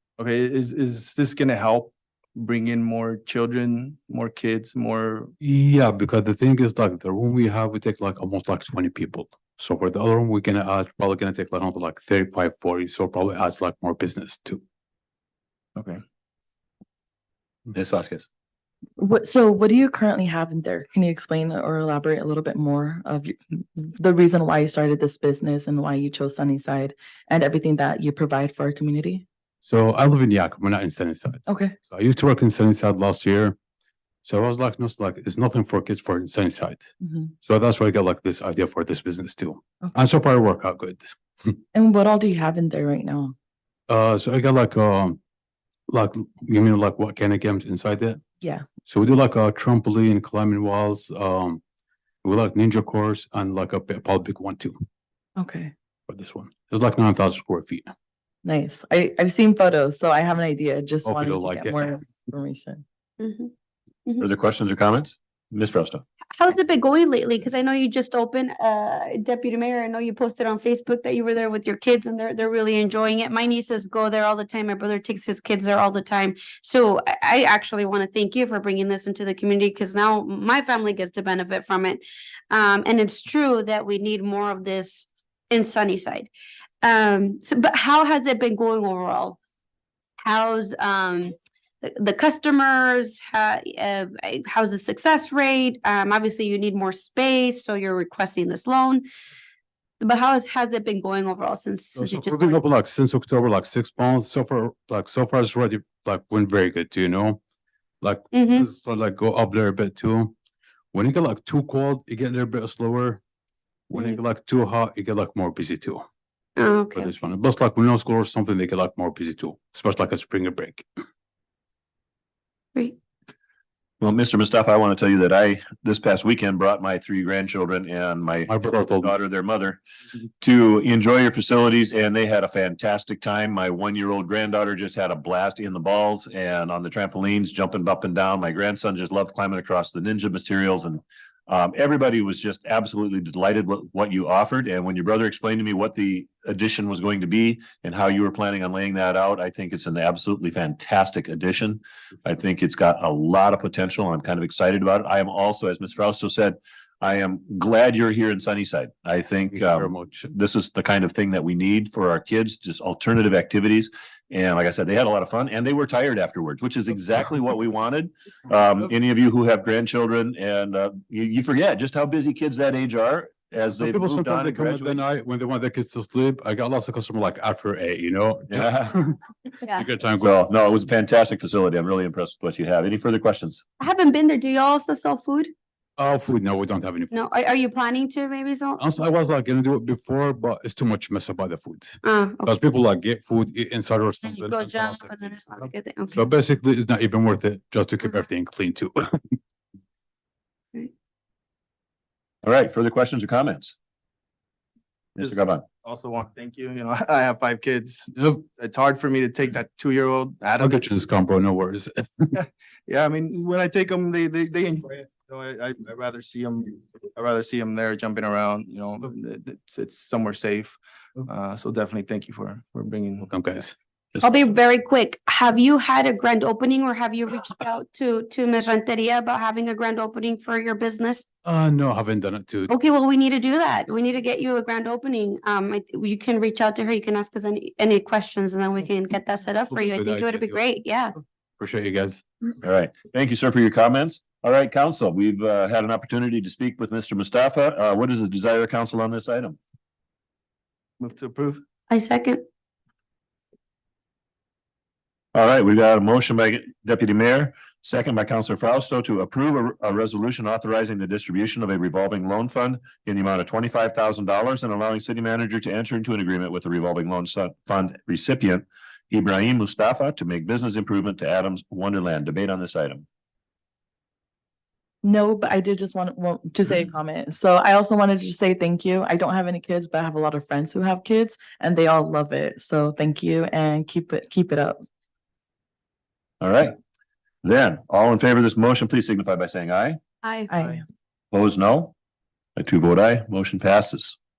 Okay, is, is this gonna help bring in more children, more kids, more, Yeah, because the thing is like the room we have, we take like almost like twenty people. So for the other room, we're gonna add, probably gonna take like another like 35, 40. so probably adds like more business too. okay? Ms. Vasquez. What, so what do you currently have in there? Can you explain or elaborate a little bit more of y- the reason why you started this business and why you chose Sunnyside and everything that you provide for our community? So I live in Yakima, not in Sunnyside. Okay, So I used to work in Sunnyside last year. So I was like, no, it's like, it's nothing for kids for in Sunnyside. mhm. So that's where I got like this idea for this business too. Okay. And so far it worked out good. And what all do you have in there right now? Uh, so I got like, um, like, you mean like what kind of games inside it? Yeah. So we do like a trampoline, climbing walls, um, we like ninja course and like a p- public one too Okay, for this one. It's like nine thousand square feet. nice. I, I've seen photos, so I have an idea. Just Hope you wanted don't to like get it. more information. Mhm. Further questions or comments? Ms. Fresno. How's it been going lately? Because I know you just opened, uh, Deputy Mayor, I know you posted on Facebook that you were there with your kids and they're, they're really enjoying it. My nieces go there all the time. My brother takes his kids there all the time. So I, I actually want to thank you for bringing this into the community because now my family gets to benefit from it. Um, and it's true that we need more of this in Sunnyside. Um, so, but how has it been going overall? How's, um, the- the customers, ha- uh, I- how's the success rate? Um, obviously you need more space, so you're requesting this loan. But how has, has it been going overall since? So since you so just we've been started? open like since October, like six months. So far, like so far it's already like went very good, you know? Like Mhm. business start like go up there a bit too. When it get like too cold, it get a little bit slower. When it get like too hot, it get like more busy too. Oh, For Okay, this one, plus like when no school or something, they get like more busy too, especially like a spring break. great. Well, Mr. Mustafa, I want to tell you that I, this past weekend, brought my three grandchildren and my My brother told me, daughter, their mother, to enjoy your facilities and they had a fantastic time. My one-year-old granddaughter just had a blast in the balls and on the trampolines, jumping up and down. My grandson just loved climbing across the ninja materials and um, everybody was just absolutely delighted with what you offered. And when your brother explained to me what the addition was going to be and how you were planning on laying that out, I think it's an absolutely fantastic addition. I think it's got a lot of potential. I'm kind of excited about it. I am also, as Ms. Fausto said, I am glad you're here in Sunnyside. I thank you think very um, much. this is the kind of thing that we need for our kids, just alternative activities. And like I said, they had a lot of fun and they were tired afterwards, which is exactly what we wanted. Um, any of you who have grandchildren and uh, you, you forget just how busy kids that age are as Some they've people moved sometimes on they and come uh, at the graduated. night when they want their kids to sleep. I got lots of customer like after eight, you know? Yeah. Yeah. Good time. So no, it was a fantastic facility. I'm really impressed with what you have. Any further questions? I haven't been there. Do you also sell food? Oh, food, no, we don't have any food. No, are, are you planning to maybe sell? Also, I was like gonna do it before, but it's too much mess about the food. Oh, okay. Because people like get food, eat inside or Then something. you go and so I was jump like, and then it's not a "Nope." good thing. Okay. So basically, it's not even worth it just to keep Mhm. everything clean too. All right, further questions or comments? Mr. Just- Gabon, Also want, thank you, you know, I have five kids. Yep, It's hard for me to take that two-year-old out I'll of it. get you this combo, no worries. Yeah, I mean, when I take them, they, they, they enjoy it. You know, I, I I'd rather see them, I'd rather see them there jumping around, you know, it- it's, it's somewhere safe. Uh, so definitely thank you for, for bringing. Welcome, guys. I'll be very quick. Have you had a grand opening or have you reached out to, to Ms. Renteria about having a grand opening for your business? Uh, no, I haven't done it too. Okay, well, we need to do that. We need to get you a grand opening. Um, I- you can reach out to her. You can ask us any, any questions and then we can get that set up for you. I Good think it would idea, be too. great. Yeah. Appreciate you guys. all right. Thank you, sir, for your comments. All right, council, we've uh, had an opportunity to speak with Mr. Mustafa. Uh, What is the desire of council on this item? Move to approve. I second. All right, we got a motion by Deputy Mayor, second by Councilor Fausto to approve a, a resolution authorizing the distribution of a revolving loan fund in the amount of twenty-five thousand dollars and allowing city manager to enter into an agreement with the revolving loan su- fund recipient Ibrahim Mustafa to make business improvement to Adams Wonderland. Debate on this item. No, but I did just want, want to say a comment. So I also wanted to just say thank you. I don't have any kids, but I have a lot of friends who have kids and they all love it. So thank you and keep it, keep it up. All right. Then, all in favor of this motion, please signify by saying aye. Aye. I, Opposed, no. I two vote aye, motion passes.